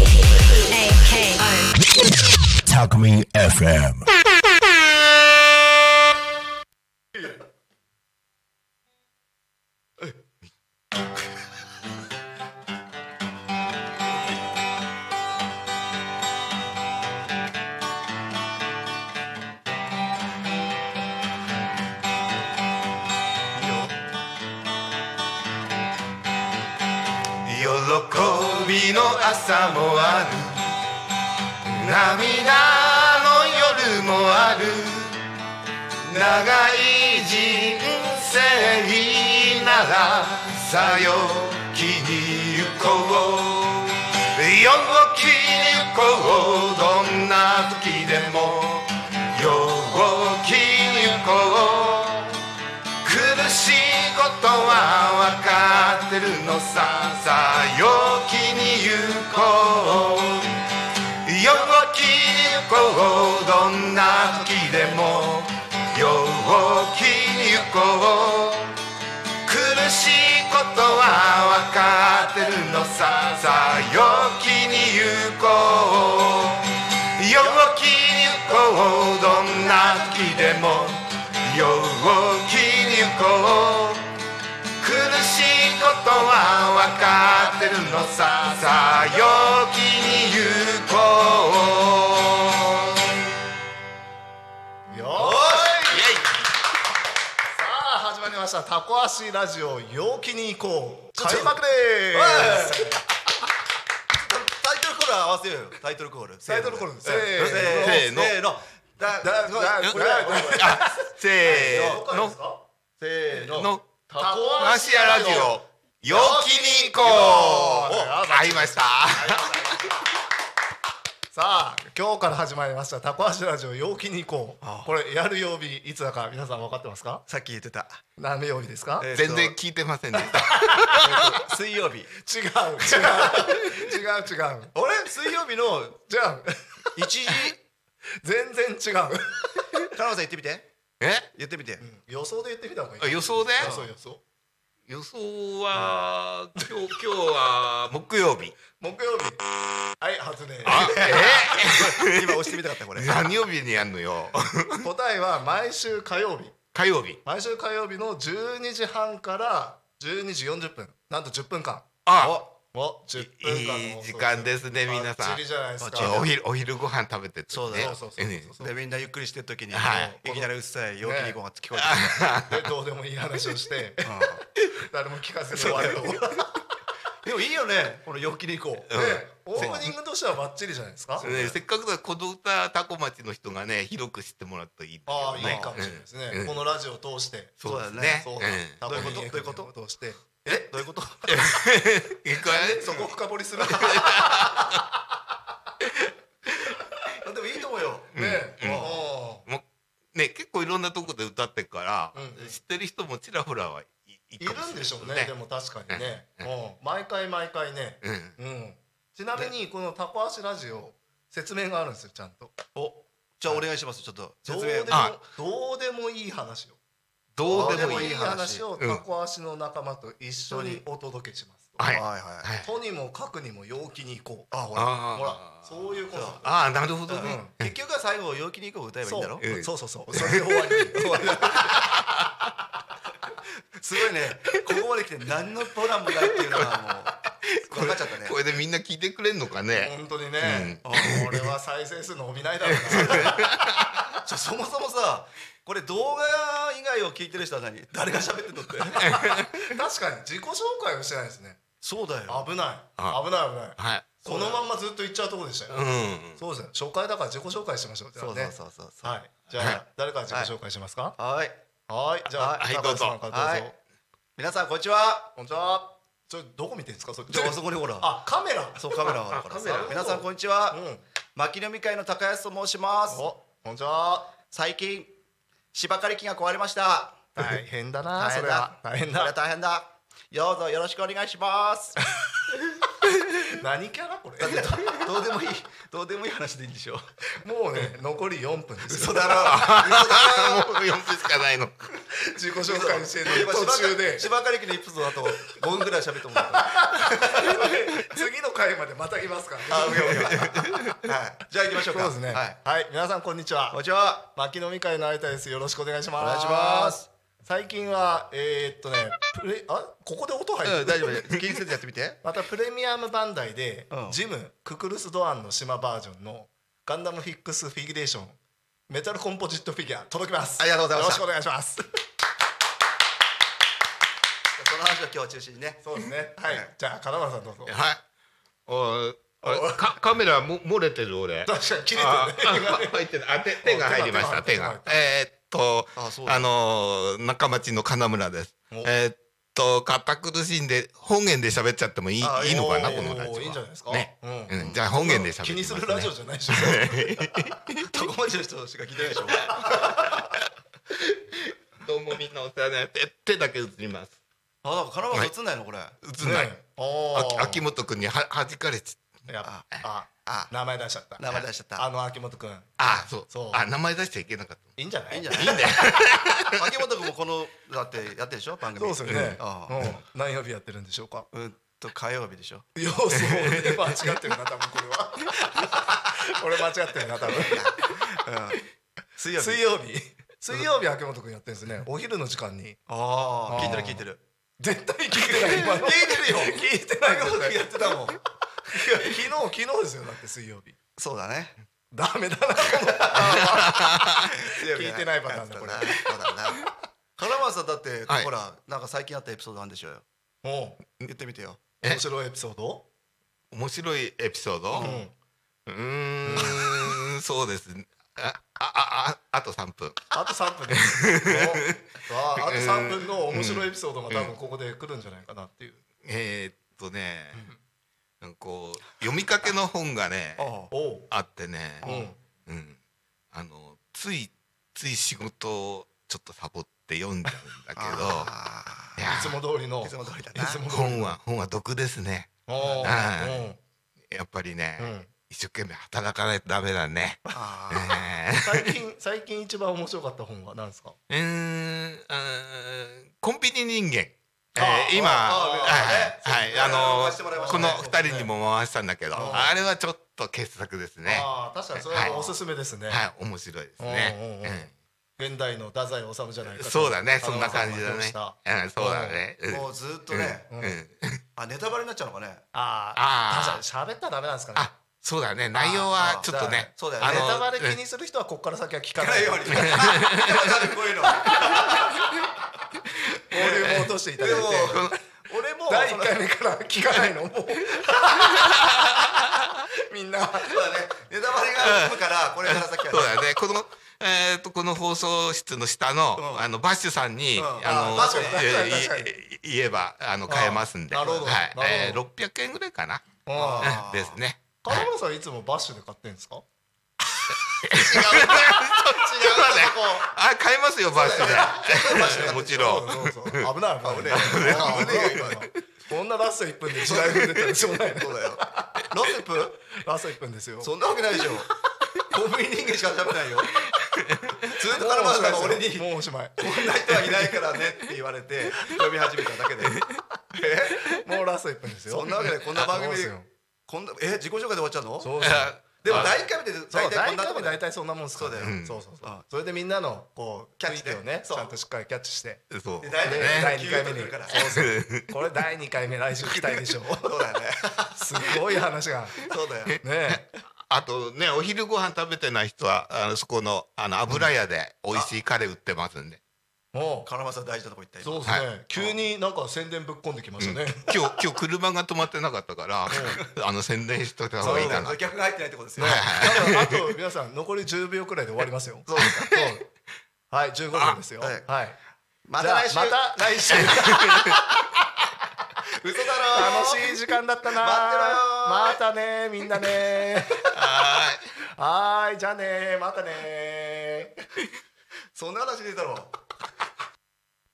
Alchemy FM. 喜びの朝もある涙の夜もある長い人生ならさよきに行こう陽気に行こうどんな時でも陽気に行こう苦しいことは分かってるのささあ陽気に行こう陽気に行こうどんな時でも陽気に行こう苦しいことは分かってるのささあ陽気に行こう陽気に行こうどんな時でも陽気に行こう苦しいことは分かってるのささあ陽気に行こうよイエイさあ始まりましたタコ足ラジオ陽気に行こう開幕でーすタイトルコール合わせようよタイトルコールタイトルコールせせーーののせーのだだだここれれあせどこーでのすかせーののタコアシアラジオ陽気に行こうお会いましたさあ今日から始まりましたタコ足ラジオ陽気に行こうこれやる曜日いつだか皆さん分かってますかさっき言ってた何の曜日ですか、えー全然聞いてませんでした水曜日違う違う違う違うあれ水曜日のじゃあ1時全然違う田中さん言ってみてえ言ってみて予想で言ってみた方がいいあ予想で予想予想予想は今日今日は木曜日木曜日はい初音あ今押してみたかったこれえ何曜日にやんのよ 答えは毎週火曜日火曜日毎週火曜日の12時半から12時40分なんと10分間あを10分間のいい時間ですね皆さんバッチリじゃないですかバッチリお昼お昼ご飯食べててねそうだそうよそうそうそうでみんなゆっくりしてる時にはいもういきなりうっさい陽気に行こうが聞こえでどうでもいい話をしててくる誰も聞かずに終わるとうんでもいいよねこの陽気に行こううんでオープニングとしてはバッチリじゃないですか ねせっかくだからこの歌タコ町の人がね広く知ってもらうといいんだあけどあねいいかもしれないですうんうねんこのラジオを通してそうだねそううんタコミンエどういクうことどういうことを通してえどういうこといいかいそこ深掘 りするねでもいいと思うよえもうね結構いろんなとこで歌ってるから、うん知ってる人もちらほらはいいいるんでしょうねでも確かにねううん毎回毎回ねうん、うんちなみにこのタコ足ラジオ説明があるんですよちゃんとおじゃあお願いしますちょっとどう説で明もあどうでもいい話をどうでどうでももいいいい話をうんタコ足の仲間と一緒にお届けしますははいいはいとにもかくにも陽気に行こうあほらあーほらそういうことああなるほどね、うん結局は最後陽気に行こう歌えばいいんだろええそうそうそうそれで終わり終わりすごいねここまで来て何のプランもないっていうのはもう分かっちゃったねこれでみんな聞いてくれんのかね、本当にね、あ俺は再生数伸びないだろうちょそもそもさこれ動画以外を聞いてる人は何誰が喋ってんのって な確かに自己紹介をしてないですねそうだよ危ないあ危ない危ないはいこのまんまずっと行っちゃうとこでしたよ、うんそうですね初回だから自己紹介しましょうじゃあそねうそうそうそうそうはいじゃあ、はい誰から自己紹介しますかはいはいじゃあ、はい高橋さんからどうぞ、はい皆さんこんにちはこんにちはそれどこ見てんですかそれちょあそこにほらあカメラそうカメラがあるからさ皆さんこんにちはうん牧野美会の高安と申しますおこんにちは最近芝刈り機が壊れました大変だな大そ変れはだ大変それはだ大変だどうぞよろしくお願いします何キャラこ れどうでもいいどうでもいい話でいいんでしょもうね残り4分ですよ嘘だろあ ーもう4分しかないの自己紹介してる今途中で芝刈り機のエピソードだと5分ぐらい喋ってもらった次の回までまた来ますからねあ、うやうや。はい じゃあ行きましょうそうか。ですねはい。はい、皆さんこんにちはこんにちは。牧野美会のあいたですよろしくお願いしますお願いします最近はえー、っとねプレあここで音入る、うん、大丈夫です。気にせずやってみて。またプレミアムバンダイで、うんジムククルス・ドアンの島バージョンのガンダムフィックスフィギュレーションメタルコンポジットフィギュア届きますありがとうございましたよろしくお願いしますその話を今日中心にね。そうですねはい、はいじゃあ金村さんどうぞはい。おいあれかカメラも漏れてる俺。確かに切れてあるねあ入ってるあ手手が入りました手手がが。えーっとあそうだあのー中町の金村です。おえーっと堅苦しいんで本源で喋っちゃってもいいあいいのかなおーこのラジオは。いいんじゃないですかね。うんうんじゃあ本源で喋って気にするラジオじゃないでしょそこまでの人しか聞いてないでしょ。どうもみんなお世話になって手だけ映ります。あ、なんか金村さん映んないのこれ。映んない。ねおあー秋元くんには弾かれちやっぱああ、名前出しちゃった名前出しちゃったあの秋元くんああそうそうあ名前出しちゃいけなかっいいんじゃないいいんじゃないない。いいんだよ。秋元君もこのだってやってるでしょ番そう組。ですよねあうん何曜日やってるんでしょうかうんうんと火曜日でしょ。いやそうね間違ってるな多分これは俺間違ってるな多分水曜日。水曜日水曜日秋元くんやってるんですねお昼の時間にあああ、ー聞いてる聞いてる。絶対聞いてない今の 聞いてるよ聞いてないことやってたも ん昨日昨日ですよだって水曜日そうだね。ダメだな 聞いてないパターンだこれやってたなそうだな。 金村さんだって、はいほらなんか最近あったエピソードあるんでしょうよ。も言ってみて よ。う面白いエピソードた。面白いエピソード。うんうーん、そうです。あ、あ、あ、ああと3分。あと3分です おわああと3分の面白いエピソードが多分ここで来るんじゃないかなっていうえー、っとね、なんかこう読みかけの本がね、あおうあってね、うんうん、あのついつい仕事をちょっとサボって読んじゃうんだけど、いやいつも通りのいつも通りだいつも通り本は本は毒ですね。おうはいやっぱりね、うん一生懸命働かないとダメだね。あえーー 最近最近一番面白かった本は何ですかうーんあーコンビニ人間。えあー、今ああはいはい、そうですね回してもらいあのこましたのね2人にも回したんだけど、あれはちょっと傑作ですね。ああ確かにそれはおすすめですねはい、面白いですね。うんうんうんうん現代の太宰治じゃないかとそうだね、そんな感じだあのね。したうん、そうだね。うんもうずっとね。うんんうんあ、ネタバレになっちゃうのかね。ああーあ喋ったらダメなんですかねあ、そうだね、内容はちょっとね。そうだよあねのネタバレ気うんにする人はここから先は聞か聞なかないいよよううに に。わかるこういうの。ボリュームを落としていただいてでも俺も第第1一回回目から聞かないのもうみんなそうだね。ネタバレがあるから、これから先はそうね。だね、この、えっと、この放送室の下の、あの、バッシュさんに、んあのあバッシュねえ確かにいい言えば、あの、買えますんで。あはないるほどなるほ、どえー600円ぐらいかな。あーですね。金村さんいつもバッシュで買ってんですか違うね。 あ、買えますよ、バッシュで。 もちろん。そうそうそう危ない危ない危ねえよ今こんなラスト1分で時代分出たらしょうがないそうだよ。ロスプ？ラスト1分ですよそんなわけないでしょ。コンビニ人間しか喋らないよ。ずっとカラマさんが俺にこんもうおしまいな人はいないからねって言われて読み始めただけで。もうラスト1分ですよそんなわけでこんな番組そうですでよこんなえ自己紹介で終わっちゃうの？そうですよでも第一回目でそ大う体こ大んな体とこもだよ。大体そんなもんですからそうだよそうそうそううんそれでみんなのこうキャッチね雰囲気をねちそうゃんとしっかりキャッチしてそう。で大体ね第2回目9に分からそうそうこれ第2回目来週期待でしょ そうだよね。すごい話がそうだよ。ねえあとね、お昼ご飯食べてない人は、あの、そこの、あの、油屋で美味しいカレー売ってますんで。もカラマさん大事なとこ行ったう今そうですね、は急になんか宣伝ぶっ込んできましたね、今日、今日車が止まってなかったから、 あの、宣伝しといた方がいいかな。そう客が入ってないってことですよ。だからあと皆さん残り10秒くらいで終わりますよそうですか。はい15秒ですよあははいい、ままた来週。また来週嘘だろ楽しい時間だったな待ってろよーまたねーみんなねーはーいじゃあねーまたねーそんな話でいいだろう